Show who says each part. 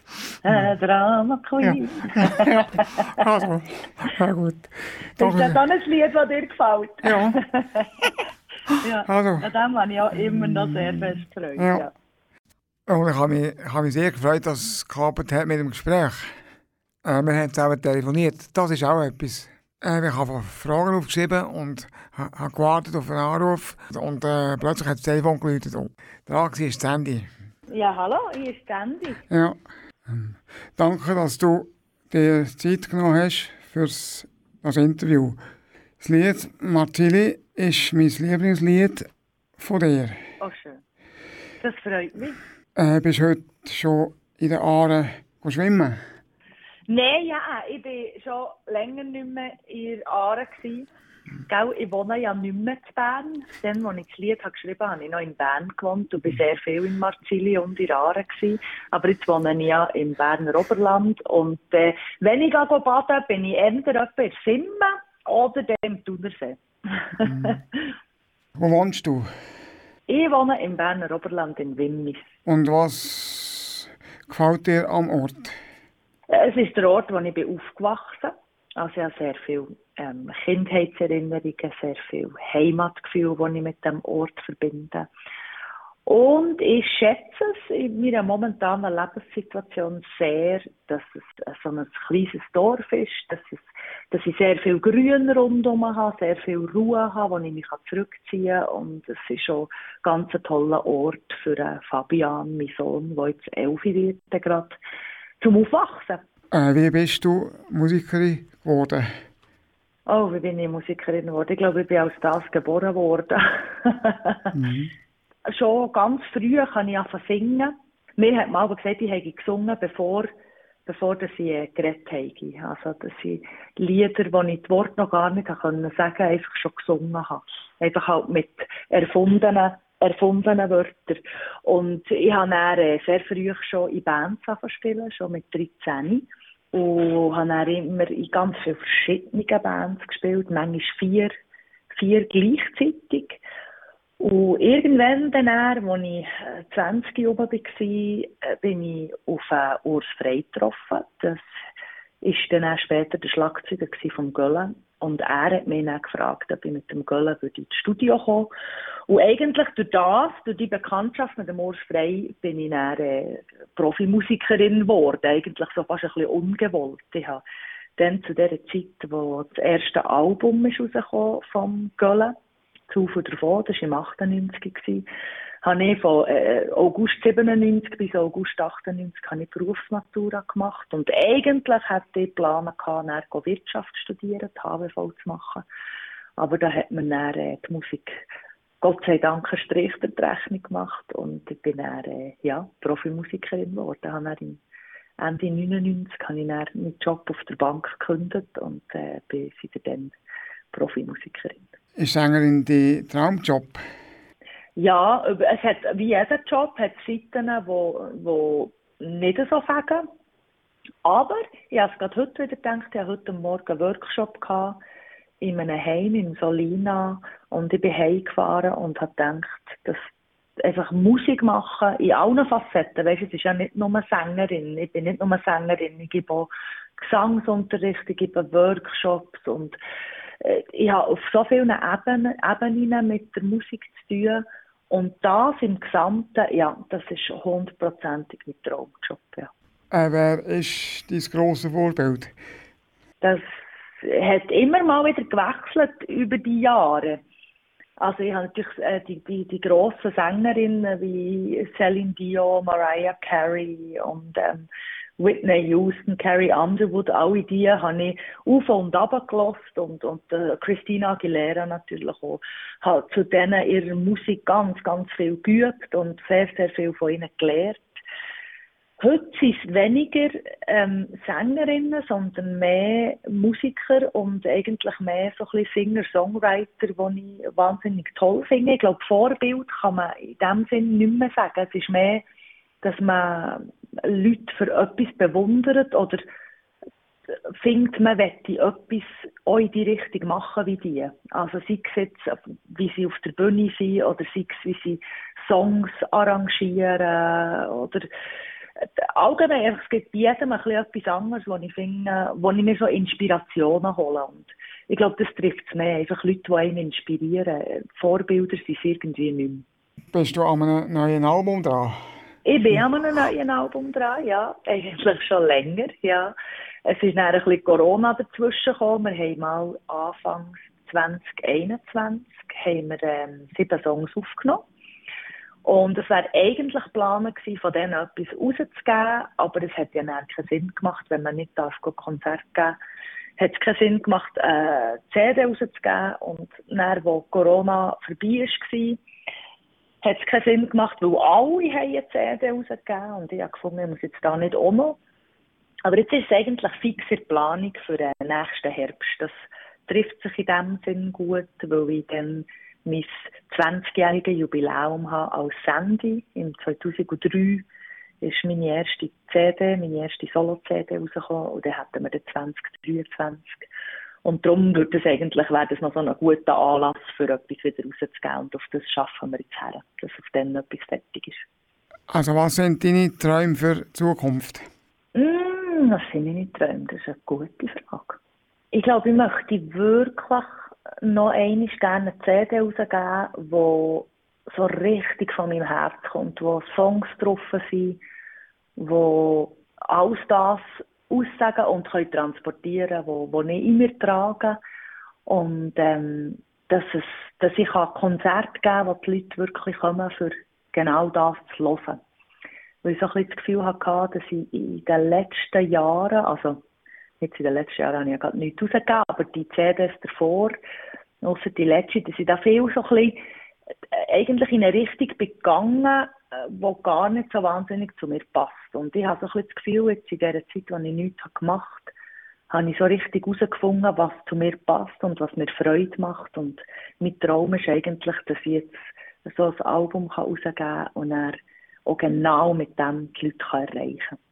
Speaker 1: ein Drama Queen.
Speaker 2: ja. Also, ja gut.
Speaker 1: Das ist dann ein Lied, das dir gefällt.
Speaker 2: Ja.
Speaker 1: ja.
Speaker 2: Also.
Speaker 1: An dem habe ich auch immer noch sehr fest gefreut.
Speaker 2: Ja.
Speaker 1: Ja.
Speaker 2: Und ich habe mich, ich habe mich sehr gefreut, dass es geklappt hat mit dem Gespräch. Äh, wir haben zusammen telefoniert. Das ist auch etwas. Äh, ich habe Fragen aufgeschrieben und ha- habe gewartet auf einen Anruf. Und äh, plötzlich hat das Telefon geläutet. Und da war das Handy.
Speaker 1: ja, hallo, hier ist Sandy.
Speaker 2: Ja. Ähm, Danke, dass du dir Zeit genommen hast für das Interview. Das Lied Martilli ist mein Lieblingslied von dir.
Speaker 1: Oh, schön. Das freut mich.
Speaker 2: Äh, bist heute schon in den Aare schwimmen?
Speaker 1: Nein, ja, ich war schon länger nicht mehr in Aare. Gell, ich wohne ja nicht mehr in Bern. Dann, als ich das Lied habe geschrieben habe, habe ich noch in Bern gewohnt und bin sehr viel in Marzili und in Aare. Gewesen. Aber jetzt wohne ich ja im Berner Oberland. Und äh, wenn ich gehe baden bin ich entweder in Simmen oder im Thunersee.
Speaker 2: Wo wohnst du?
Speaker 1: ich wohne im Berner Oberland in Wimmis.
Speaker 2: Und was gefällt dir am Ort?
Speaker 1: Es ist der Ort, wo ich bin aufgewachsen Also ich habe sehr viel ähm, Kindheitserinnerungen, sehr viel Heimatgefühl, das ich mit dem Ort verbinde. Und ich schätze es in meiner momentanen Lebenssituation sehr, dass es so ein kleines Dorf ist, dass, es, dass ich sehr viel Grün rundherum habe, sehr viel Ruhe habe, wo ich mich zurückziehen kann. Und es ist ganz ein toller Ort für äh, Fabian, meinen Sohn, der jetzt elf wird, gerade zum Aufwachsen.
Speaker 2: Äh, wie bist du Musikerin geworden?
Speaker 1: Oh, wie bin ich Musikerin geworden? Ich glaube, ich bin als das geboren worden.
Speaker 2: Mhm.
Speaker 1: Schon ganz früh kann ich anfangen singen. Mir hat man aber gesagt, ich habe gesungen, bevor, bevor dass ich äh, geredet habe. Also, das sind Lieder, die ich das Wort noch gar nicht können sagen einfach schon gesungen habe. Einfach halt mit erfundenen, erfundenen Wörtern. Und ich habe dann äh, sehr früh schon in Bands spielen, schon mit 13. Und habe dann immer in ganz vielen verschiedenen Bands gespielt, manchmal vier, vier gleichzeitig. Und irgendwann dann, als ich äh, 20 oben war, äh, bin ich auf äh, Urs Frey getroffen. Das ist dann auch später der Schlagzeuger vom Göllen. Und er hat mich dann gefragt, ob ich mit dem Göllen ins Studio kommen Und eigentlich durch das, durch die Bekanntschaft mit dem Urs Frey, bin ich dann äh, Profimusikerin geworden. Eigentlich so fast ein bisschen ungewollt. Ich habe dann zu der Zeit, wo das erste Album ist rausgekommen vom Göllen, zu von davon, das war im 98 gewesen, habe ich von äh, August 97 bis August 98 habe ich Berufsmatura gemacht und eigentlich hatte ich geplant, dann Wirtschaft studieren, die HWV zu machen. Aber da hat man dann äh, die Musik Gott sei Dank einen Strich die Rechnung gemacht und ich bin dann, äh, ja, Profimusikerin geworden. Habe dann Ende 99 habe ich dann meinen Job auf der Bank gekündigt und äh, bin seitdem Profimusikerin.
Speaker 2: Ist Sängerin dein Traumjob?
Speaker 1: Ja, es hat, wie jeder Job hat Seiten, wo, wo nicht so fegen. Aber ich habe es gerade heute wieder gedacht, ich hatte heute Morgen einen Workshop gehabt in einem Heim in Solina und ich bin heimgefahren und habe gedacht, dass einfach Musik machen in allen Facetten. Weißt, es ist ja nicht nur Sängerin. Ich bin nicht nur Sängerin. Ich gebe auch Gesangsunterricht, ich gebe Workshops und äh, ich habe auf so vielen Ebenen, Ebenen mit der Musik zu tun. Und das im Gesamten, ja, das ist hundertprozentig mein Traumjob, ja.
Speaker 2: Äh, wer ist dein grosses Vorbild?
Speaker 1: Das hat immer mal wieder gewechselt über die Jahre. Also ich habe natürlich äh, die, die, die grossen Sängerinnen wie Celine Dion, Mariah Carey und ähm, Whitney Houston, Carrie Underwood, alle die habe ich auf und ab gelost und, und äh, Christina Aguilera natürlich auch. Habe zu denen ihrer Musik ganz, ganz viel geübt und sehr, sehr viel von ihnen gelernt. Heute sind es weniger ähm, Sängerinnen, sondern mehr Musiker und eigentlich mehr so ein bisschen Singer-Songwriter, die ich wahnsinnig toll finde. Ich glaube, Vorbild kann man in dem Sinn nicht mehr sagen. Es ist mehr, dass man Leute für etwas bewundert oder findet, man möchte etwas auch in die Richtung machen wie die. Also sei es jetzt, wie sie auf der Bühne sind oder sei es, wie sie Songs arrangieren oder allgemein, es gibt jedem ein bisschen etwas anderes, wo ich finde, wo ich mir so Inspirationen hole. Und ich glaube, das trifft es mehr. Einfach Leute, die einen inspirieren. Vorbilder sind es irgendwie nicht mehr.
Speaker 2: Bist du an einem neuen Album dran?
Speaker 1: Ich bin an einem neuen Album dran, ja. Eigentlich schon länger, ja. Es ist dann ein bisschen Corona dazwischen gekommen. Wir haben mal Anfangs 2021 haben wir, ähm, sieben Songs aufgenommen. Und es wäre eigentlich geplant gewesen, von denen etwas rauszugeben, aber es hat ja keinen Sinn gemacht, wenn man nicht darf, Konzert geben hat es keinen Sinn gemacht, äh, CD rauszugeben. Und dann, wo Corona vorbei war, hat es keinen Sinn gemacht, weil alle haben eine CD rausgegeben und ich habe gefunden, ich muss jetzt da nicht auch noch. Aber jetzt ist es eigentlich fix in Planung für den nächsten Herbst. Das trifft sich in dem Sinn gut, weil ich dann mein 20-jähriges Jubiläum habe als Sandy. Im 2003 ist meine erste CD, meine erste Solo-CD rausgekommen und dann hatten wir den 2023. Und darum würde es eigentlich, wäre das noch so ein guter Anlass für etwas wieder rauszugeben und auf das schaffen wir jetzt her, dass auf dann etwas fertig ist.
Speaker 2: Also was sind deine Träume für die Zukunft?
Speaker 1: Mm, was sind meine Träume? Das ist eine gute Frage. Ich glaube, ich möchte wirklich noch einmal gerne eine CD rausgeben, wo so richtig von meinem Herz kommt, wo Songs drauf sind, wo alles das aussagen und können transportieren, wo, wo ich in mir trage und ähm, dass es, dass ich ein Konzert geben, wo die Leute wirklich kommen, für genau das zu hören. Weil ich so ein bisschen das Gefühl hatte, dass ich in den letzten Jahren, also jetzt in den letzten Jahren habe ich ja gerade nichts rausgegeben, aber die CDs davor, außer die letzte, dass ich da viel so ein bisschen äh, eigentlich in eine Richtung begangen, die gar nicht so wahnsinnig zu mir passt. Und ich habe so ein bisschen das Gefühl, jetzt in dieser Zeit, in ich nichts gemacht habe, habe ich so richtig herausgefunden, was zu mir passt und was mir Freude macht. Und mein Traum ist eigentlich, dass ich jetzt so ein Album herausgeben kann und er auch genau mit dem die Leute erreichen kann.